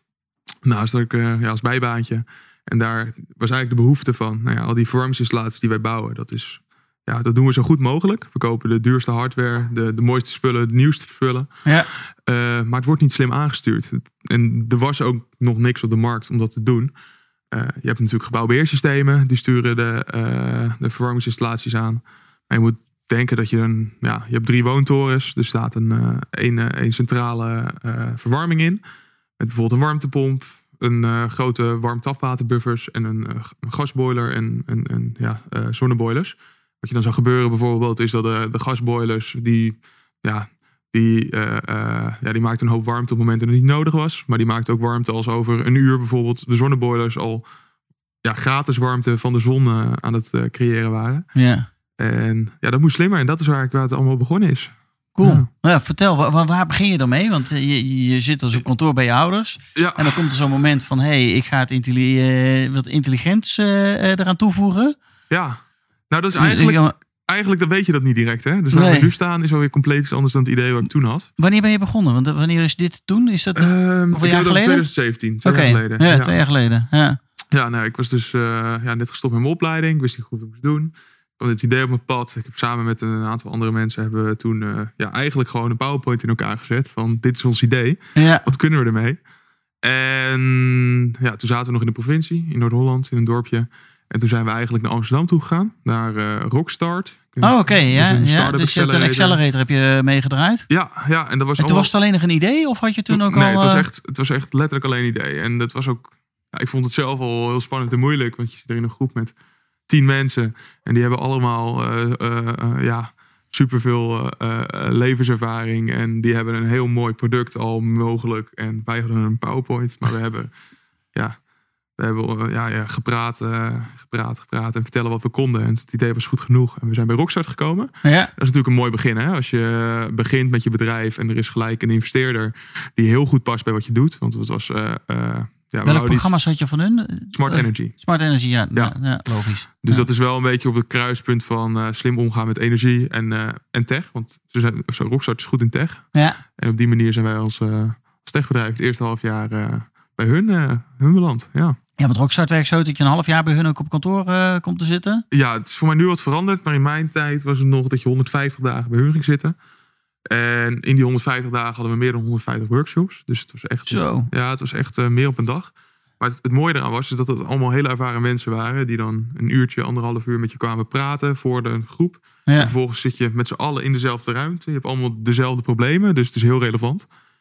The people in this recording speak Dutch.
Nou, is dat ik ja, als bijbaantje. En daar was eigenlijk de behoefte van nou ja, al die verwarmingsinstallaties die wij bouwen. Dat, is, ja, dat doen we zo goed mogelijk. We kopen de duurste hardware, de, de mooiste spullen, de nieuwste spullen. Ja. maar het wordt niet slim aangestuurd. En er was ook nog niks op de markt om dat te doen. Uh, je hebt natuurlijk gebouwbeheersystemen, die sturen de, uh, de verwarmingsinstallaties aan. Maar je moet denken dat je een, ja, je hebt drie woontorens. Er staat een, uh, een, een, centrale verwarming in. Met bijvoorbeeld een warmtepomp, een grote warmtapwaterbuffers en een, gasboiler en, en, en ja, zonneboilers. Wat je dan zou gebeuren bijvoorbeeld is dat de, de gasboilers die ja, die, uh, uh, ja, die maakt een hoop warmte op momenten dat het niet nodig was. Maar die maakt ook warmte als over een uur bijvoorbeeld de zonneboilers al ja, gratis warmte van de zon uh, aan het creëren waren. Ja. En ja, dat moet slimmer. En dat is waar, ik, waar het allemaal begonnen is. Cool. Ja. Nou ja, vertel, waar, waar, begin je dan mee? Want je, je zit als op kantoor bij je ouders. Ja. En dan komt er zo'n moment van... hé, hey, ik ga het intelli wat intelligents eraan toevoegen. Ja, nou dat is eigenlijk eigenlijk dan weet je dat niet direct. Hè? Dus waar nee. we nu staan is alweer compleet iets anders dan het idee wat ik toen had. Wanneer ben je begonnen? Want wanneer is dit toen? Is dat um, hoeveel jaar geleden? 2017, twee okay. jaar geleden. Ja, ja, twee jaar geleden. Ja, ja nou, ik was dus uh, ja, net gestopt met mijn opleiding. Ik wist niet goed wat ik moest doen. Ik had het idee op mijn pad. Ik heb samen met een aantal andere mensen hebben we toen uh, ja, eigenlijk gewoon een PowerPoint in elkaar gezet. Van dit is ons idee. Ja. Wat kunnen we ermee? En ja, toen zaten we nog in de provincie, in Noord-Holland, in een dorpje. En toen zijn we eigenlijk naar Amsterdam toe gegaan, naar uh, Rockstart. Oh, oké, okay, ja. ja. Dus je hebt een accelerator heb je meegedraaid? Ja, ja. En, dat was en toen allemaal... was het alleen nog een idee? Of had je toen, ook nee, al... het was, echt, het was echt letterlijk alleen een idee. En dat was ook... Ja, ik vond het zelf al heel spannend en moeilijk. Want je zit er in een groep met tien mensen. En die hebben allemaal uh, uh, ja, superveel levenservaring. En die hebben een heel mooi product al mogelijk. En wij hadden een PowerPoint. Maar we hebben... Ja, we hebben ja, ja, gepraat, uh, gepraat, gepraat en vertellen wat we konden. En het idee was goed genoeg. En we zijn bij Rockstart gekomen. Ja. Dat is natuurlijk een mooi begin. Hè? Als je begint met je bedrijf en er is gelijk een investeerder die heel goed past bij wat je doet. Want het was. Uh, uh, ja, Welke programma's had je van hun? Smart Energy. Smart Energy, ja, ja. logisch. Dus dat is wel een beetje op het kruispunt van slim omgaan met energie en, en tech. Want ze zijn, zo, Rockstart is goed in tech. Ja. En op die manier zijn wij als, als techbedrijf het eerste half jaar bij hun, eh, hun beland. Ja. Ja, want Rockstart werkt zo dat je een half jaar bij hun ook op kantoor eh, komt te zitten. ja, het is voor mij nu wat veranderd. Maar in mijn tijd was het nog dat je 150 dagen bij hun ging zitten. En in die 150 dagen hadden we meer dan 150 workshops. Dus het was echt, Zo. ja, het was echt eh, meer op een dag. Maar het, het mooie eraan was is dat het allemaal hele ervaren mensen waren. Die dan een uurtje, anderhalf uur met je kwamen praten voor de groep. En vervolgens zit je met z'n allen in dezelfde ruimte. Je hebt allemaal dezelfde problemen, dus het is heel relevant.